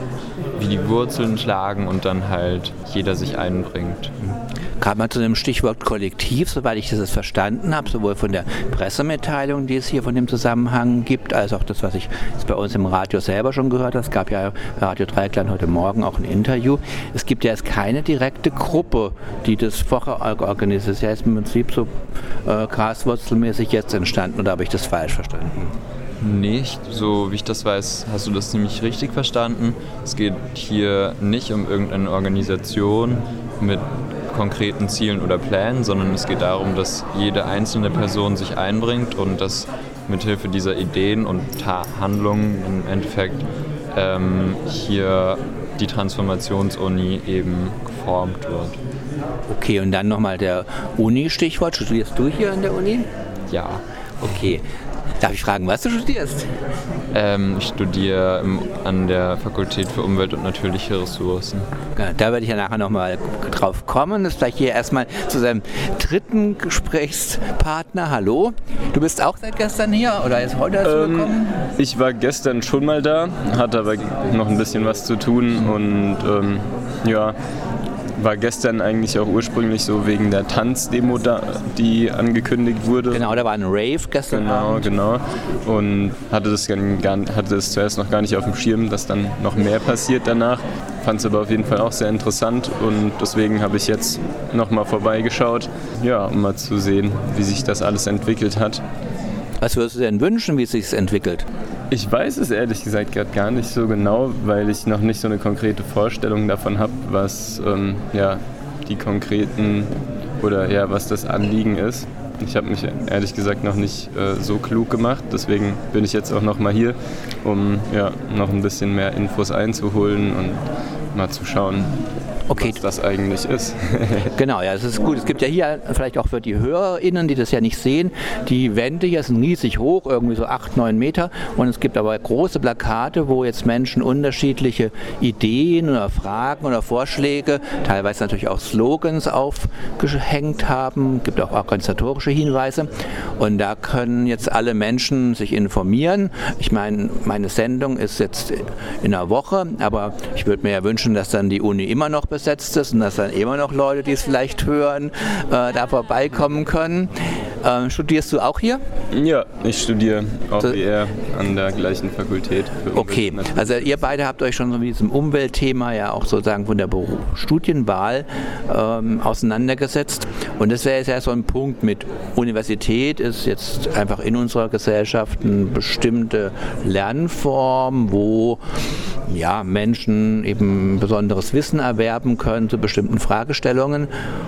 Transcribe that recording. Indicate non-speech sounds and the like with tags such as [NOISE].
wie die Wurzeln schlagen und dann halt jeder sich einbringt. Gerade mal zu dem Stichwort Kollektiv, soweit ich das verstanden habe, sowohl von der Pressemitteilung, die es hier von dem Zusammenhang gibt, als auch das, was ich bei uns im Radio selber schon gehört habe. Es gab ja Radio Dreiklang heute Morgen auch ein Interview. Es gibt ja jetzt keine direkte Gruppe, die das vorher organisiert. Das ist ja jetzt im Prinzip so äh, graswurzelmäßig jetzt entstanden, oder habe ich das falsch verstanden? Nicht, so wie ich das weiß, hast du das ziemlich richtig verstanden. Es geht hier nicht um irgendeine Organisation mit konkreten Zielen oder Plänen, sondern es geht darum, dass jede einzelne Person sich einbringt und dass mithilfe dieser Ideen und Handlungen im Endeffekt ähm, hier die Transformationsuni eben geformt wird. Okay, und dann nochmal der Uni-Stichwort. Studierst du hier an der Uni? Ja. Okay. Darf ich fragen, was du studierst? Ähm, ich studiere an der Fakultät für Umwelt und natürliche Ressourcen. Ja, da werde ich ja nachher nochmal drauf kommen. Das ist vielleicht hier erstmal zu seinem dritten Gesprächspartner. Hallo, du bist auch seit gestern hier oder ist heute dazu ähm, gekommen? Ich war gestern schon mal da, hatte aber noch ein bisschen was zu tun und ähm, ja, war gestern eigentlich auch ursprünglich so wegen der Tanzdemo, da, die angekündigt wurde. Genau, da war ein Rave gestern Genau, Abend. genau. Und hatte das, gar, hatte das zuerst noch gar nicht auf dem Schirm, dass dann noch mehr passiert danach. Fand es aber auf jeden Fall auch sehr interessant und deswegen habe ich jetzt nochmal vorbeigeschaut, ja, um mal zu sehen, wie sich das alles entwickelt hat. Was würdest du denn wünschen, wie es sich entwickelt? Ich weiß es ehrlich gesagt gerade gar nicht so genau, weil ich noch nicht so eine konkrete Vorstellung davon habe, was ähm, ja, die konkreten oder ja, was das Anliegen ist. Ich habe mich ehrlich gesagt noch nicht äh, so klug gemacht, deswegen bin ich jetzt auch noch mal hier, um ja, noch ein bisschen mehr Infos einzuholen und mal zu schauen. Okay. was das eigentlich ist. [LAUGHS] genau, ja, das ist gut. Es gibt ja hier vielleicht auch für die HörerInnen, die das ja nicht sehen, die Wände hier sind riesig hoch, irgendwie so acht, neun Meter. Und es gibt aber große Plakate, wo jetzt Menschen unterschiedliche Ideen oder Fragen oder Vorschläge, teilweise natürlich auch Slogans aufgehängt haben. Es gibt auch organisatorische Hinweise. Und da können jetzt alle Menschen sich informieren. Ich meine, meine Sendung ist jetzt in einer Woche, aber ich würde mir ja wünschen, dass dann die Uni immer noch besetzt ist und dass dann immer noch Leute, die es vielleicht hören, äh, da vorbeikommen können. Ähm, studierst du auch hier? Ja, ich studiere auch so, wie er an der gleichen Fakultät. okay, also ihr beide habt euch schon so mit diesem Umweltthema ja auch sozusagen von der Studienwahl ähm, auseinandergesetzt. Und das wäre jetzt ja so ein Punkt mit Universität ist jetzt einfach in unserer Gesellschaft eine bestimmte Lernform, wo ja, Menschen eben besonderes Wissen erwerben können zu bestimmten Fragestellungen.